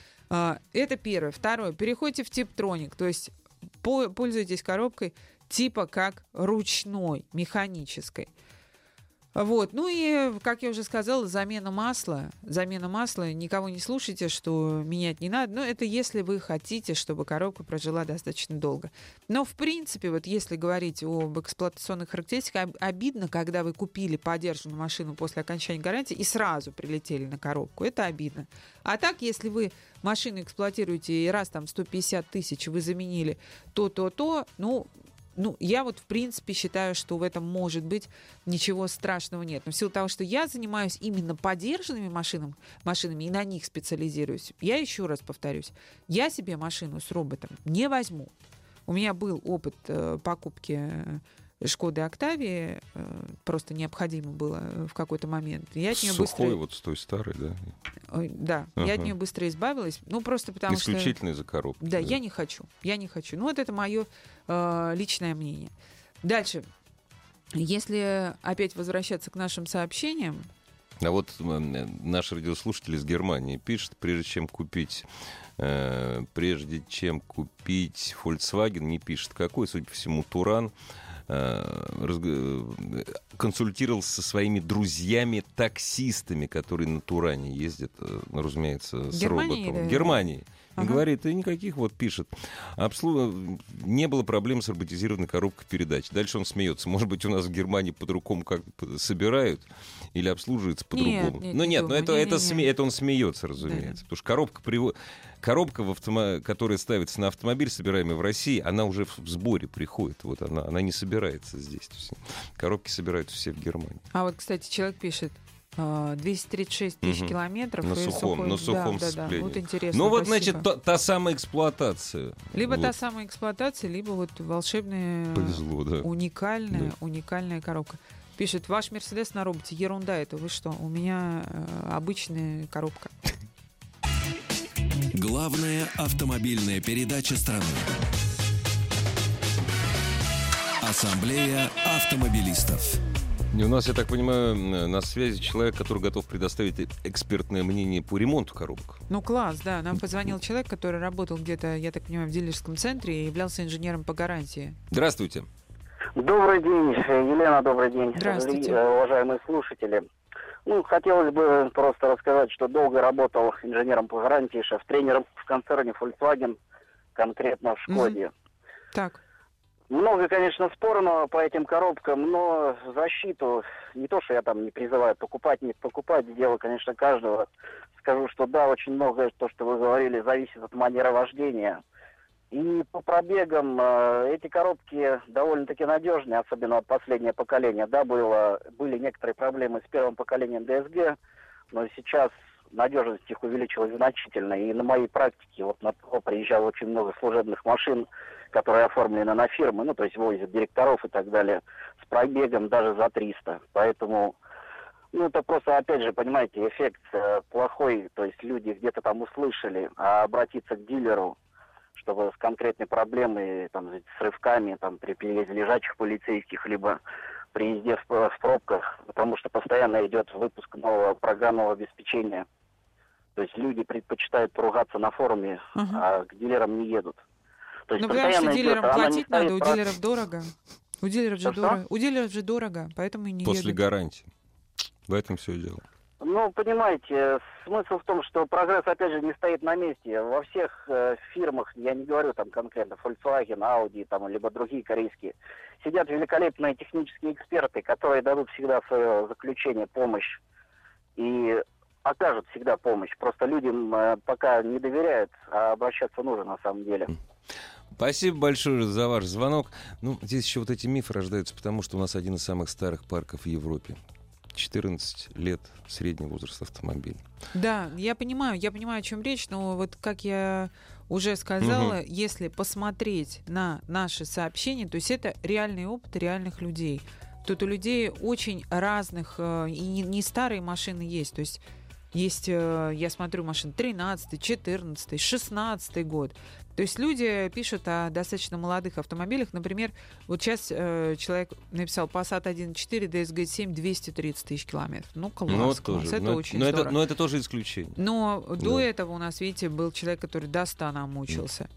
Это первое. Второе. Переходите в типтроник. То есть по- пользуйтесь коробкой типа как ручной, механической. Вот, ну и, как я уже сказала, замена масла. Замена масла. Никого не слушайте, что менять не надо. Но это если вы хотите, чтобы коробка прожила достаточно долго. Но, в принципе, вот если говорить об эксплуатационных характеристиках, обидно, когда вы купили подержанную машину после окончания гарантии и сразу прилетели на коробку. Это обидно. А так, если вы машину эксплуатируете и раз там 150 тысяч вы заменили то-то-то, ну, ну, я вот, в принципе, считаю, что в этом, может быть, ничего страшного нет. Но в силу того, что я занимаюсь именно подержанными машинами, машинами и на них специализируюсь, я еще раз повторюсь, я себе машину с роботом не возьму. У меня был опыт э, покупки э, Шкоды Октавии э, просто необходимо было в какой-то момент. Я от нее Сухой быстро... вот с той старой, да? Да, ага. я от нее быстро избавилась. Ну, просто потому Исключительно что... Исключительно из-за коробки. Да, да, я не хочу. Я не хочу. Ну, вот это мое э, личное мнение. Дальше. Если опять возвращаться к нашим сообщениям, а вот наш радиослушатель из Германии пишет, прежде чем купить э, прежде чем купить Volkswagen, не пишет какой, судя по всему, Туран, Э, консультировался со своими друзьями-таксистами, которые на Туране ездят, э, ну, разумеется, с Германии, роботом. В Германии. Ага. И говорит, и никаких вот пишет. Обслуг... Не было проблем с роботизированной коробкой передач. Дальше он смеется. Может быть, у нас в Германии по-другому как собирают или обслуживается по-другому. Нет, нет, ну нет, но это, это, сме... это он смеется, разумеется. Да. Потому что коробка приводит коробка, в автомо... которая ставится на автомобиль, собираемый в России, она уже в сборе приходит. Вот она, она не собирается здесь. Коробки собираются все в Германии. А вот, кстати, человек пишет, 236 а, тысяч угу. километров. На сухом, сухой... на сухом да, да, да. Вот интересно. Ну вот, спасибо. значит, та, та самая эксплуатация. Либо вот. та самая эксплуатация, либо вот волшебная, Повезло, да. уникальная, да. уникальная коробка. Пишет, ваш Мерседес на роботе, ерунда это, вы что? У меня э, обычная коробка. Главная автомобильная передача страны. Ассамблея автомобилистов. И у нас, я так понимаю, на связи человек, который готов предоставить экспертное мнение по ремонту коробок. Ну, класс, да. Нам позвонил человек, который работал где-то, я так понимаю, в дилерском центре и являлся инженером по гарантии. Здравствуйте. Добрый день, Елена, добрый день. Здравствуйте. Уважаемые слушатели. Ну, хотелось бы просто рассказать, что долго работал инженером по гарантии, шеф-тренером в концерне Volkswagen, конкретно в Шкоде. Mm-hmm. Так. Много, конечно, спорного по этим коробкам, но защиту, не то, что я там не призываю покупать, не покупать, дело, конечно, каждого. Скажу, что да, очень многое, то, что вы говорили, зависит от манеры вождения. И по пробегам э, эти коробки довольно-таки надежные, особенно от последнего поколения. Да, было, были некоторые проблемы с первым поколением DSG, но сейчас надежность их увеличилась значительно. И на моей практике вот на ТО приезжало очень много служебных машин, которые оформлены на фирмы, ну, то есть возят директоров и так далее, с пробегом даже за 300. Поэтому, ну, это просто, опять же, понимаете, эффект э, плохой, то есть люди где-то там услышали, а обратиться к дилеру – чтобы с конкретной проблемой, там, с рывками, там, при переезде лежачих полицейских, либо при езде в, в пробках, потому что постоянно идет выпуск нового программного обеспечения. То есть люди предпочитают поругаться на форуме, uh-huh. а к дилерам не едут. То есть Но потому что дилерам идет, платить надо, у дилеров дорого. У дилеров же дорого. У дилеров же дорого, поэтому и не После едут. гарантии. В этом все дело. Ну, понимаете, смысл в том, что прогресс, опять же, не стоит на месте. Во всех э, фирмах, я не говорю там конкретно, Volkswagen, Audi, там, либо другие корейские, сидят великолепные технические эксперты, которые дадут всегда свое заключение, помощь. И окажут всегда помощь. Просто людям э, пока не доверяют, а обращаться нужно на самом деле. Спасибо большое за ваш звонок. Ну, здесь еще вот эти мифы рождаются, потому что у нас один из самых старых парков в Европе. 14 лет средний возраст автомобиля. Да, я понимаю, я понимаю, о чем речь, но вот как я уже сказала, угу. если посмотреть на наши сообщения, то есть это реальный опыт реальных людей. Тут у людей очень разных, э, и не, не старые машины есть, то есть есть, э, я смотрю, машин 13, 14, 16 год. То есть люди пишут о достаточно молодых автомобилях. Например, вот сейчас э, человек написал Passat 1.4 DSG 7 230 тысяч километров. Ну, класс, Ну, вот класс. тоже. Это но, очень но здорово. это, но это тоже исключение. Но до Да. этого у нас, видите, был человек, который до 100 намучился.